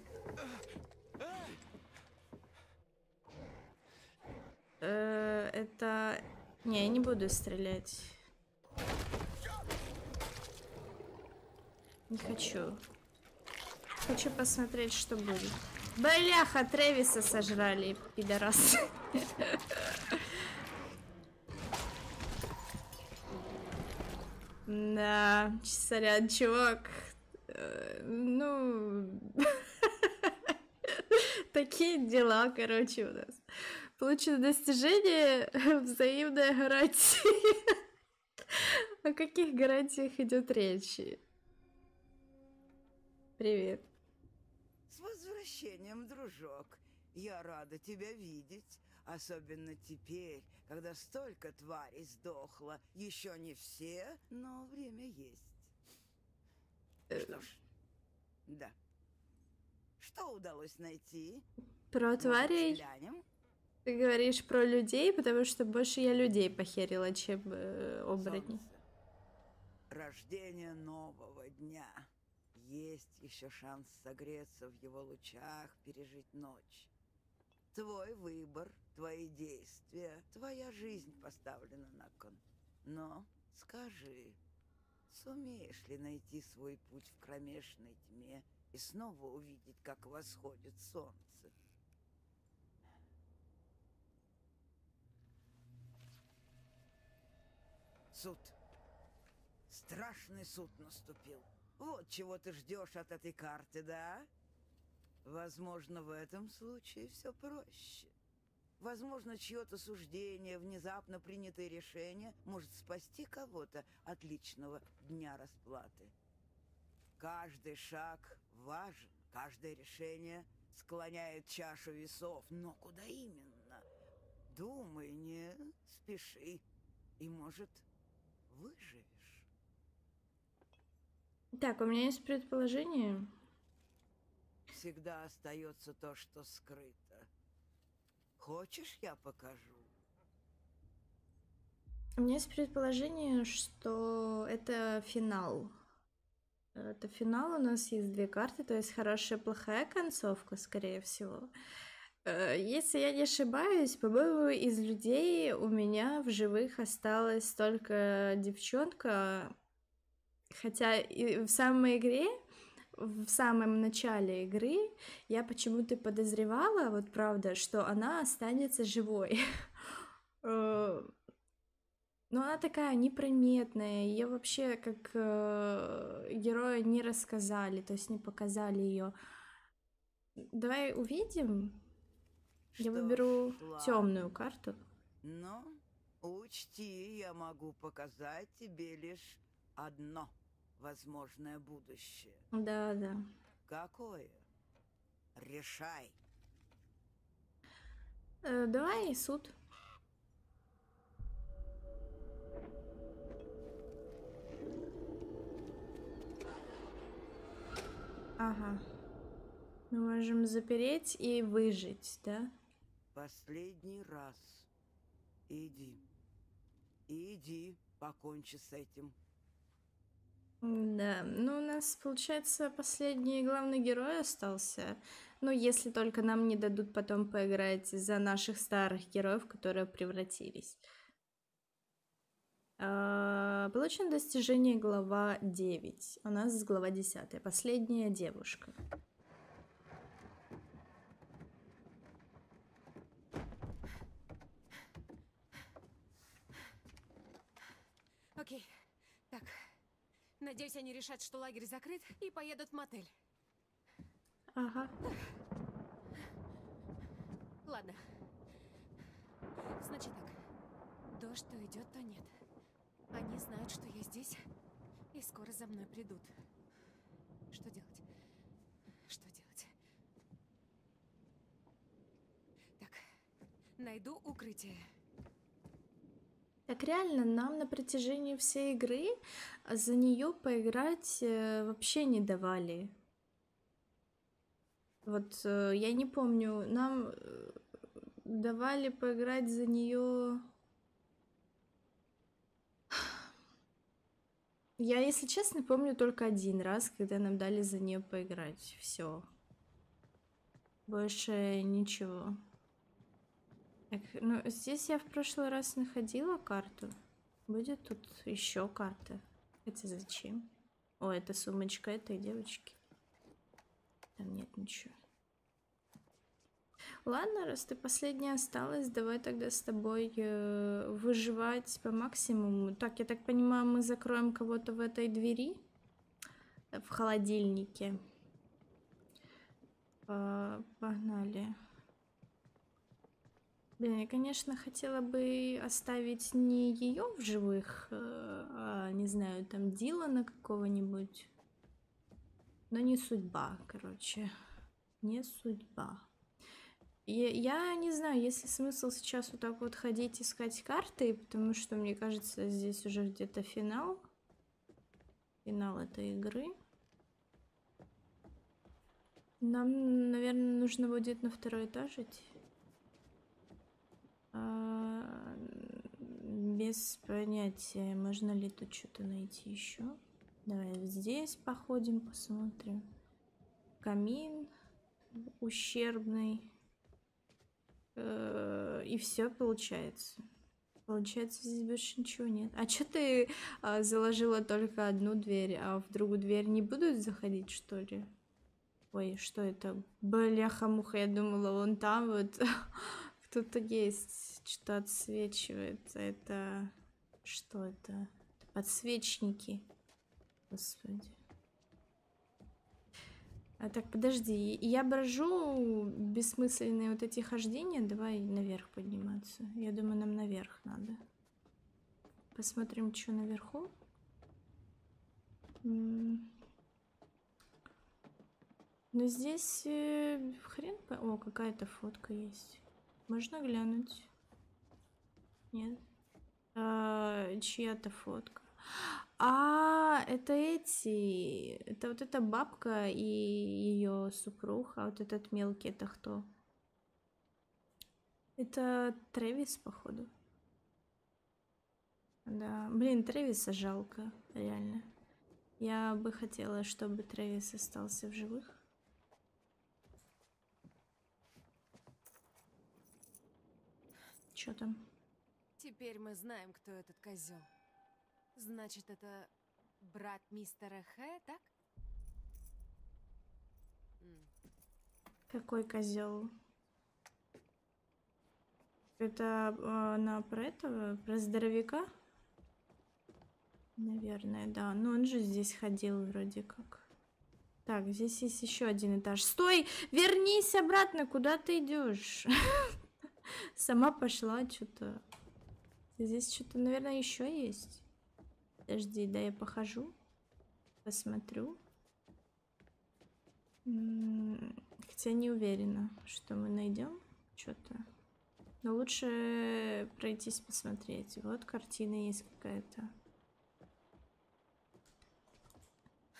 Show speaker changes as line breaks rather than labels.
Э, это... Не, я не буду стрелять. Не хочу. Хочу посмотреть, что будет. Бляха, Тревиса сожрали, пидорас. Да, сорян, чувак. Э, Ну... Такие дела, короче, у нас. Получено достижение взаимная гарантия. О каких гарантиях идет речь? Привет.
Возвращением, дружок. Я рада тебя видеть. Особенно теперь, когда столько тварей сдохло. Еще не все, но время есть. Что ж, да. Что удалось найти?
Про тварей
взглянем?
ты говоришь про людей, потому что больше я людей похерила, чем э, оборотней.
Солнце. Рождение нового дня. Есть еще шанс согреться в его лучах, пережить ночь. Твой выбор, твои действия, твоя жизнь поставлена на кон. Но скажи, сумеешь ли найти свой путь в кромешной тьме и снова увидеть, как восходит солнце? Суд. Страшный суд наступил. Вот чего ты ждешь от этой карты, да? Возможно, в этом случае все проще. Возможно, чье-то суждение, внезапно принятое решение может спасти кого-то от личного дня расплаты. Каждый шаг важен, каждое решение склоняет чашу весов. Но куда именно? Думай, не спеши. И, может, выживешь.
Так, у меня есть предположение.
Всегда остается то, что скрыто. Хочешь, я покажу?
У меня есть предположение, что это финал. Это финал, у нас есть две карты, то есть хорошая и плохая концовка, скорее всего. Э, Если я не ошибаюсь, по-моему, из людей у меня в живых осталась только девчонка, хотя и в самой игре, в самом начале игры я почему-то подозревала, вот правда, что она останется живой. Э, Но она такая неприметная, ее вообще как э, героя не рассказали, то есть не показали ее. Давай увидим. Я
Что
выберу
ж, ладно.
темную карту.
Но учти, я могу показать тебе лишь одно возможное будущее.
Да, да.
Какое? Решай.
Э, давай суд. Ага. Мы можем запереть и выжить, да?
Последний раз. Иди. Иди, покончи с этим.
Да, ну у нас, получается, последний главный герой остался. Ну, если только нам не дадут потом поиграть за наших старых героев, которые превратились. А, Получено достижение глава 9. У нас глава 10. Последняя девушка.
Окей. Так. Надеюсь, они решат, что лагерь закрыт, и поедут в мотель.
Ага.
ладно. Значит так. Дождь то идет, то нет. Они знают, что я здесь, и скоро за мной придут. Что делать? Что делать? Так, найду укрытие.
Так реально, нам на протяжении всей игры за нее поиграть э, вообще не давали. Вот э, я не помню, нам э, давали поиграть за нее. Я, если честно, помню только один раз, когда нам дали за нее поиграть. Все. Больше ничего. Ну, здесь я в прошлый раз находила карту. Будет тут еще карта. Это зачем? О, это сумочка этой девочки. Там нет ничего. Ладно, раз ты последняя осталась, давай тогда с тобой э, выживать по максимуму. Так, я так понимаю, мы закроем кого-то в этой двери. В холодильнике. Э, погнали. Блин, я, конечно, хотела бы оставить не ее в живых, э, а, не знаю, там Дилана какого-нибудь. Но не судьба, короче. Не судьба. Я, я не знаю, есть ли смысл сейчас вот так вот ходить искать карты, потому что, мне кажется, здесь уже где-то финал. Финал этой игры. Нам, наверное, нужно будет на второй этаж идти. А, без понятия, можно ли тут что-то найти еще. Давай здесь походим, посмотрим. Камин ущербный. Э, И все получается. Получается, здесь больше ничего нет. А что ты а, заложила только одну дверь, а в другую дверь не будут заходить, что ли? Ой, что это? Бляха-муха, я думала, вон там вот кто-то есть, что отсвечивает. Это... Что это? Подсвечники. Господи. А так, подожди, я брожу бессмысленные вот эти хождения. Давай наверх подниматься. Я думаю, нам наверх надо. Посмотрим, что наверху. М. Ну, здесь э, хрен... О, какая-то фотка есть. Можно глянуть? Нет? А, чья-то фотка. А, это эти. Это вот эта бабка и ее супруг, а вот этот мелкий это кто? Это Трэвис, походу. Да, блин, Трэвиса жалко, реально. Я бы хотела, чтобы Трэвис остался в живых. Чё там?
Теперь мы знаем, кто этот козел. Значит, это брат мистера Хэ, так?
Какой козел? Это э, она про этого, про здоровяка? Наверное, да. Ну, он же здесь ходил вроде как. Так, здесь есть еще один этаж. Стой! Вернись обратно! Куда ты идешь? Сама пошла что-то. Здесь что-то, наверное, еще есть. Подожди, да я похожу. Посмотрю. Хотя не уверена, что мы найдем что-то. Но лучше пройтись посмотреть. Вот картина есть какая-то.